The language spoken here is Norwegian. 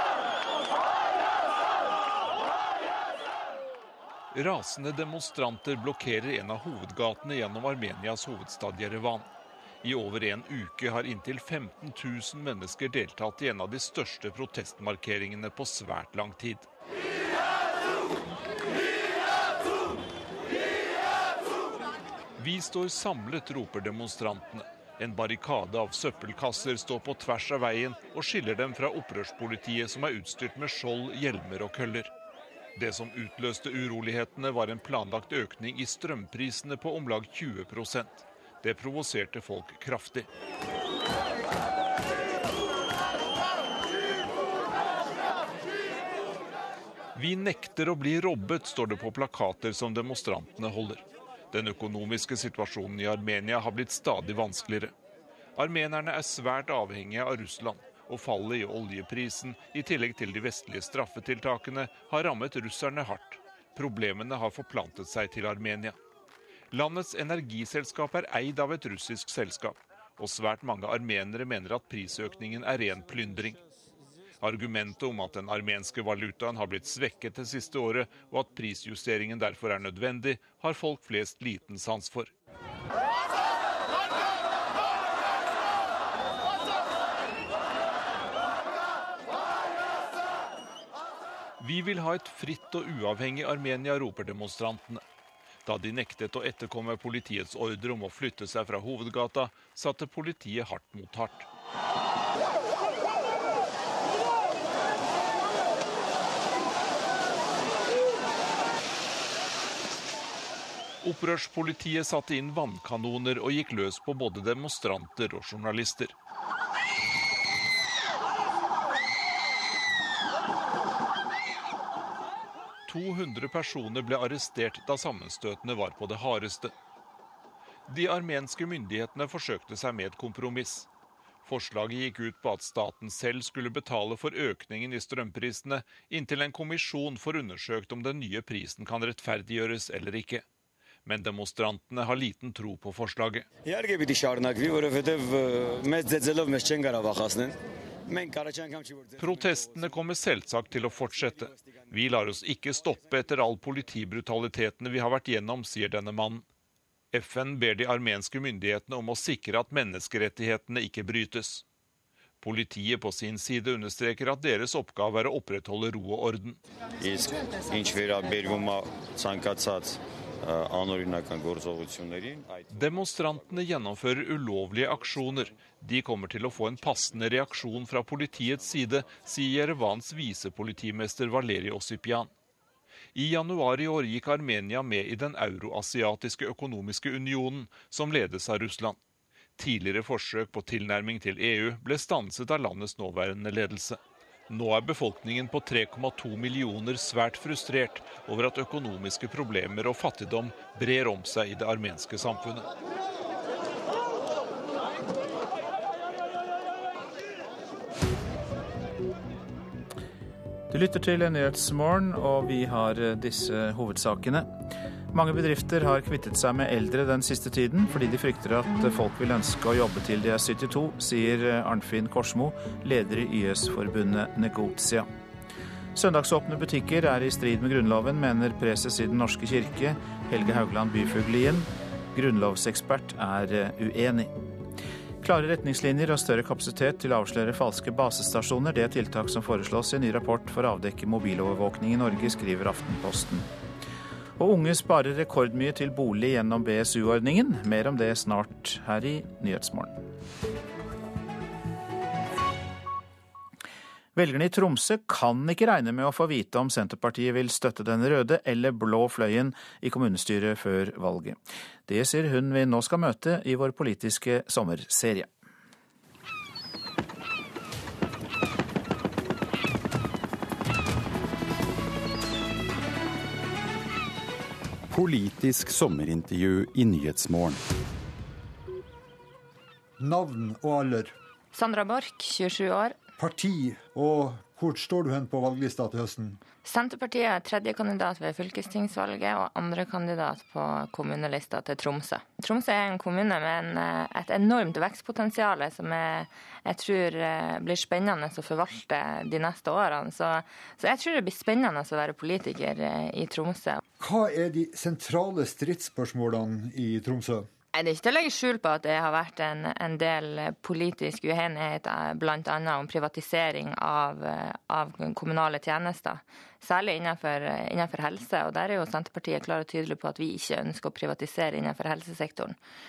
Rasende demonstranter blokkerer en av hovedgatene gjennom Armenias hovedstad Jerevan. I over en uke har inntil 15 000 mennesker deltatt i en av de største protestmarkeringene på svært lang tid. Vi står samlet, roper demonstrantene. En barrikade av søppelkasser står på tvers av veien og skiller dem fra opprørspolitiet som er utstyrt med skjold, hjelmer og køller. Det som utløste urolighetene, var en planlagt økning i strømprisene på om lag 20 Det provoserte folk kraftig. Vi nekter å bli robbet, står det på plakater som demonstrantene holder. Den økonomiske situasjonen i Armenia har blitt stadig vanskeligere. Armenerne er svært avhengige av Russland og fallet i oljeprisen, i tillegg til de vestlige straffetiltakene, har rammet russerne hardt. Problemene har forplantet seg til Armenia. Landets energiselskap er eid av et russisk selskap, og svært mange armenere mener at prisøkningen er ren plyndring. Argumentet om at den armenske valutaen har blitt svekket det siste året, og at prisjusteringen derfor er nødvendig, har folk flest liten sans for. Vi vil ha et fritt og uavhengig Armenia, roper demonstrantene. Da de nektet å etterkomme politiets ordre om å flytte seg fra hovedgata, satte politiet hardt mot hardt. Opprørspolitiet satte inn vannkanoner og gikk løs på både demonstranter og journalister. 200 personer ble arrestert da sammenstøtene var på det hardeste. De armenske myndighetene forsøkte seg med et kompromiss. Forslaget gikk ut på at staten selv skulle betale for økningen i strømprisene, inntil en kommisjon får undersøkt om den nye prisen kan rettferdiggjøres eller ikke. Men demonstrantene har liten tro på forslaget. Protestene kommer selvsagt til å fortsette. Vi lar oss ikke stoppe etter all politibrutaliteten vi har vært gjennom, sier denne mannen. FN ber de armenske myndighetene om å sikre at menneskerettighetene ikke brytes. Politiet på sin side understreker at deres oppgave er å opprettholde ro og orden. Demonstrantene gjennomfører ulovlige aksjoner. De kommer til å få en passende reaksjon fra politiets side, sier Jerevans visepolitimester Valeri Ossipian. I januar i år gikk Armenia med i den euroasiatiske økonomiske unionen, som ledes av Russland. Tidligere forsøk på tilnærming til EU ble stanset av landets nåværende ledelse. Nå er befolkningen på 3,2 millioner svært frustrert over at økonomiske problemer og fattigdom brer om seg i det armenske samfunnet. Du lytter til Nyhetsmorgen, og vi har eh, disse hovedsakene. Mange bedrifter har kvittet seg med eldre den siste tiden, fordi de frykter at folk vil ønske å jobbe til de er 72, sier Arnfinn Korsmo, leder i YS-forbundet Negotia. Søndagsåpne butikker er i strid med Grunnloven, mener preses i Den norske kirke, Helge Haugland Byfuglien. Grunnlovsekspert er uenig. Klare retningslinjer og større kapasitet til å avsløre falske basestasjoner, det er tiltak som foreslås i en ny rapport for å avdekke mobilovervåkning i Norge, skriver Aftenposten. Og unge sparer rekordmye til bolig gjennom BSU-ordningen. Mer om det snart her i Nyhetsmorgen. Velgerne i Tromsø kan ikke regne med å få vite om Senterpartiet vil støtte den røde eller blå fløyen i kommunestyret før valget. Det sier hun vi nå skal møte i vår politiske sommerserie. Politisk sommerintervju i Nyhetsmorgen. Navn og alder? Sandra Borch, 27 år parti, og hvor står du hen på valglista til høsten? Senterpartiet er tredjekandidat ved fylkestingsvalget og andrekandidat på kommunelista til Tromsø. Tromsø er en kommune med en, eh, et enormt vekstpotensial som jeg, jeg, tror eh, blir spennende å forvalte de neste årene. Så, så jeg tror det blir spennende å være politiker eh, i Tromsø. Hva er de sentrale stridsspørsmålene i Tromsø? Det er ikke til å legge skjul på at det har vært en, en del politisk uenighet eh, bl.a. om privatisering av, eh, av, kommunale tjenester. Særlig innenfor, innenfor, helse. og Der er jo Senterpartiet klar og tydelig på at vi ikke ønsker å privatisere innenfor helsesektoren.